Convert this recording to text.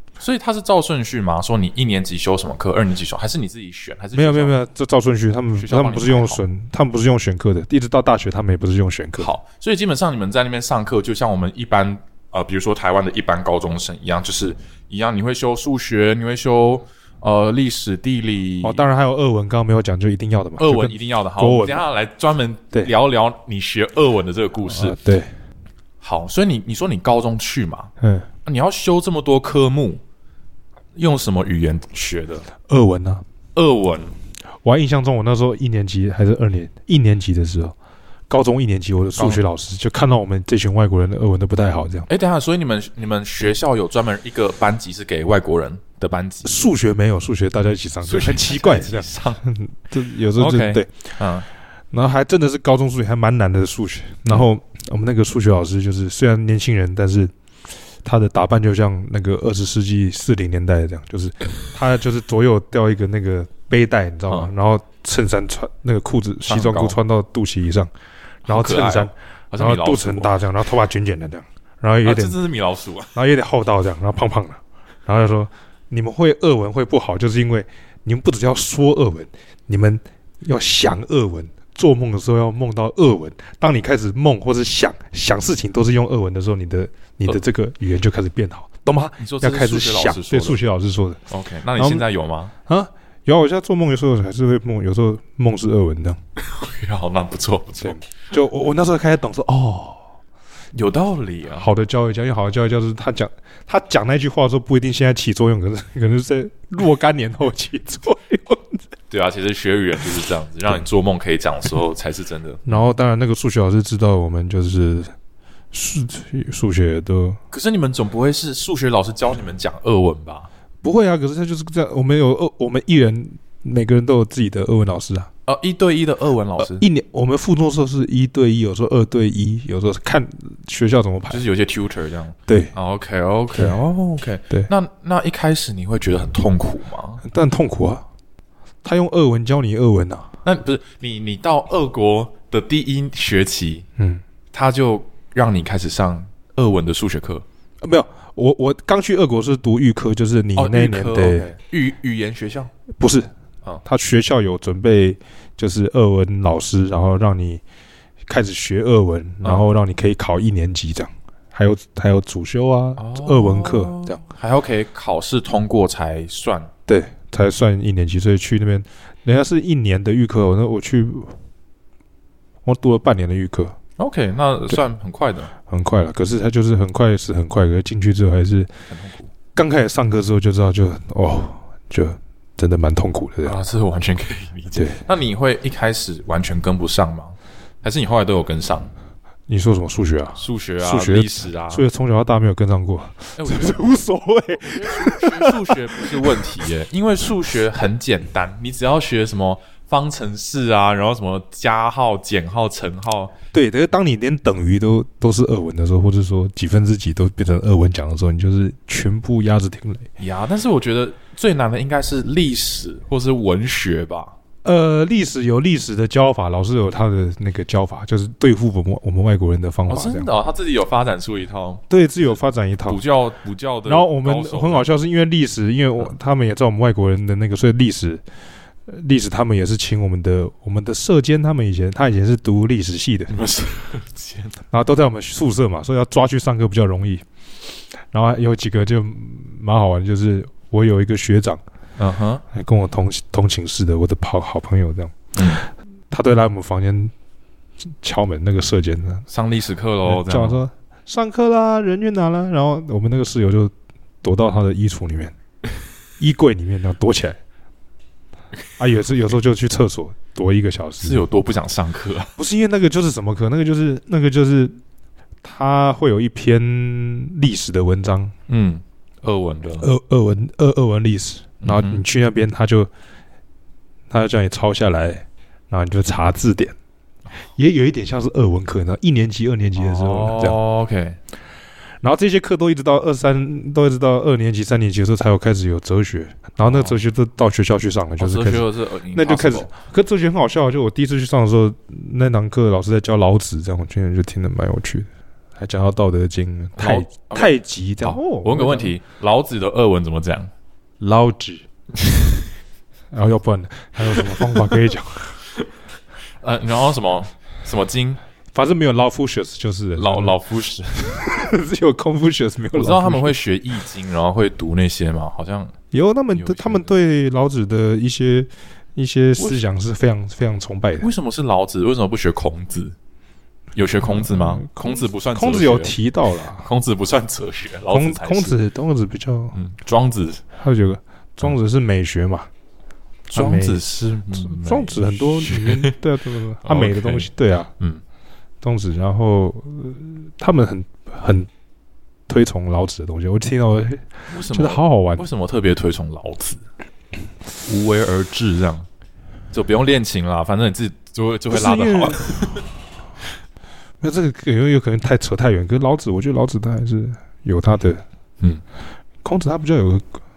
所以他是照顺序吗？说你一年级修什么课，二年级修，还是你自己选？还是没有没有没有。有，这照顺序，他们学校他帮们你不是用排好选，他们不是用选课的，一直到大学他们也不是用选课。，好，所以基本上你们在那边上课，就像我们一般呃，比如说台湾的一般高中生一样，就是一样，你会修数学，你会修呃历史、地理，哦，当然还有俄文，刚刚没有讲，就一定要的嘛。俄就文跟一定要的。好，国文我们接下来来专门对聊聊你学俄文的这个故事啊。对，好，所以你你说你高中去嘛，嗯，你要修这么多科目，用什么语言学的？俄文呢、俄啊文。我还印象中，我那时候一年级还是二年一年级的时候，高中一年级，我的数学老师就看到我们这群外国人的俄文都不太好，这样哎，等一下，所以你们你们学校有专门一个班级是给外国人的班级？数学没有，数学大家一起上，数学很奇怪，这样啊上，就有时候就 OK 对，嗯，然后还真的是高中数学还蛮难的数学，然后我们那个数学老师就是虽然年轻人，但是他的打扮就像那个二十世纪四零年代这样，就是他就是左右吊一个那个背带，你知道吗？嗯然后衬衫穿那个裤子西装裤穿到肚脐以上，然后衬衫，好然像后米老肚鼠子很哦，大这样，然后头发卷卷的这样，然后啊，有这点，只是米老鼠啊，然后有点厚道这样，然后胖胖的，然后就说你们会俄文会不好，就是因为你们不只要说俄文，你们要想俄文。做梦的时候要梦到俄文。当你开始梦或是想想事情都是用俄文的时候，你的你的这个语言就开始变好，懂吗？你说这要是开数始学老想，师说对的数学老师说的。 OK，那然你后现在有吗？有啊，我现在做梦有时候还是会梦，有时候梦是俄文的。好，那不错不错，就我我那时候开始懂说，哦，有道理啊。好的教育家，因为好的教育家是他讲他讲那句话的时候不一定现在起作用，可是可能是在若干年后起作用。对啊，其实学语言就是这样子，让你做梦可以讲的时 候才是真的。然后当然那个数学老师知道我们就是数数学都可是你们总不会是数学老师教你们讲俄文吧？不会啊，可是他就是这样，我们有俄，我们一人每个人都有自己的俄文老师啊。呃呃，一对一的俄文老师，一年我们附中的时候是一对一，有时候二对一，有时候是看学校怎么排就。是有一些 tutor 这样。对， OK OK 对哦 OK，对那那一开始你会觉得很痛苦吗？但痛苦啊，他用俄文教你俄文啊。那不是你你到俄国的第一学期，嗯，他就让你开始上俄文的数学课。啊没有，我我刚去俄国是读预科，就是你哦，那一预年科对， OK 语语言学校。不是哦他学校有准备就是俄文老师，然后让你开始学俄文，然后让你可以考一年级这样，还有还有主修啊，哦俄文课这样还要可以考试通过才算。才算一年级，所以去那边人家是一年的预科，我那我去我读了半年的预科， OK，那算很快的，很快了，可是他就是很快是很快，可是进去之后还是很痛苦刚开始上课之后就知道就哦，就真的蛮痛苦的这样。啊，这完全可以理解对。那你会一开始完全跟不上吗？还是你后来都有跟上你说什么数学啊？数学啊、数学历史啊？数学从小到大没有跟 上过，哎，我觉得无所谓。学 数学不是问题耶，因为数学很简单，你只要学什么方程式啊，然后什么加号、减号、乘号，对，但是当你连等于都都是俄文的时候，或者说几分之几都变成俄文讲的时候，你就是全部压制听雷。呀。但是我觉得最难的应该是历史或是文学吧。呃，历史有历史的教法，老师有他的那个教法，就是对付我们我们外国人的方哦，法，这真样、的、哦，他自己有发展出一套对自有发展一套补。教补教的高手。然后我们很好笑，是因为历史，因为我嗯他们也知道我们外国人的那个，所以历史，呃历史他们也是请我们的我们的社监，他们以前他以前是读历史系的，你们是 天哪然后都在我们宿舍嘛，所以要抓去上课比较容易。然后有几个就蛮好玩的，就是我有一个学长，嗯哼，还跟我同同寝室的我的好好朋友这样，嗯他都会来我们房间敲门，那个社监呢，上历史课喽，哦这叫我样。说上课啦，人去哪了？然后我们那个室友就躲到他的衣橱里面，衣柜里面然后躲起来。啊，有时有时候就去厕所躲一个小时，是有多不想上课啊？不是因为那个就是什么课，那个就是那个就是他会有一篇历史的文章，嗯，俄文的，俄俄文俄俄文历史，然后嗯哼你去那边他就他就叫你抄下来，然后你就查字典，也有一点像是俄文课，你知道一年级、二年级的时候这样。哦，OK，然后这些课都一直到二三，都一直到二年级、三年级的时候才有开始有哲学，然后那个哲学都到哦学校去上了，哦就是哲开学始。又是呃那就开始 impossible 可哲学很好笑，就我第一次去上的时候，那堂课老师在教老子，这样我去年就听得蛮有趣的，还讲到《道德经》太、老太极这样。哦好哦我问个问，题：老子的俄文怎么讲？老 子，然后要不然还有什么方法可以讲？呃，然后什 么什么经？反正没有 Confucius 就是了老老夫子，只 有 Confucius 没有。我知道他们会学易经，然后会读那些嘛，好像有他们有一些他们对老子的一些一些思想是非常非常崇拜的为。什么是老子？为什么不学孔子？有学孔子吗？孔子不算，嗯孔子有，提到啦，孔子不算哲学，老孔子才是孔，子啊孔子比较，嗯，庄子，还有几个庄子是美学嘛，庄子是嗯庄子很多里面 对啊对啊对啊，他美的东西对啊，嗯，庄子，然后呃他们很很推崇老子的东西，我听 到我觉为什得么？好好玩为，什么特别推崇老子？无为而治，这样就不用练琴啦，反正你自己就会就会拉不是得因为好。 那这个有有可能太扯太远，可是老子，我觉得老子他还是有他的，嗯，孔子他比较有个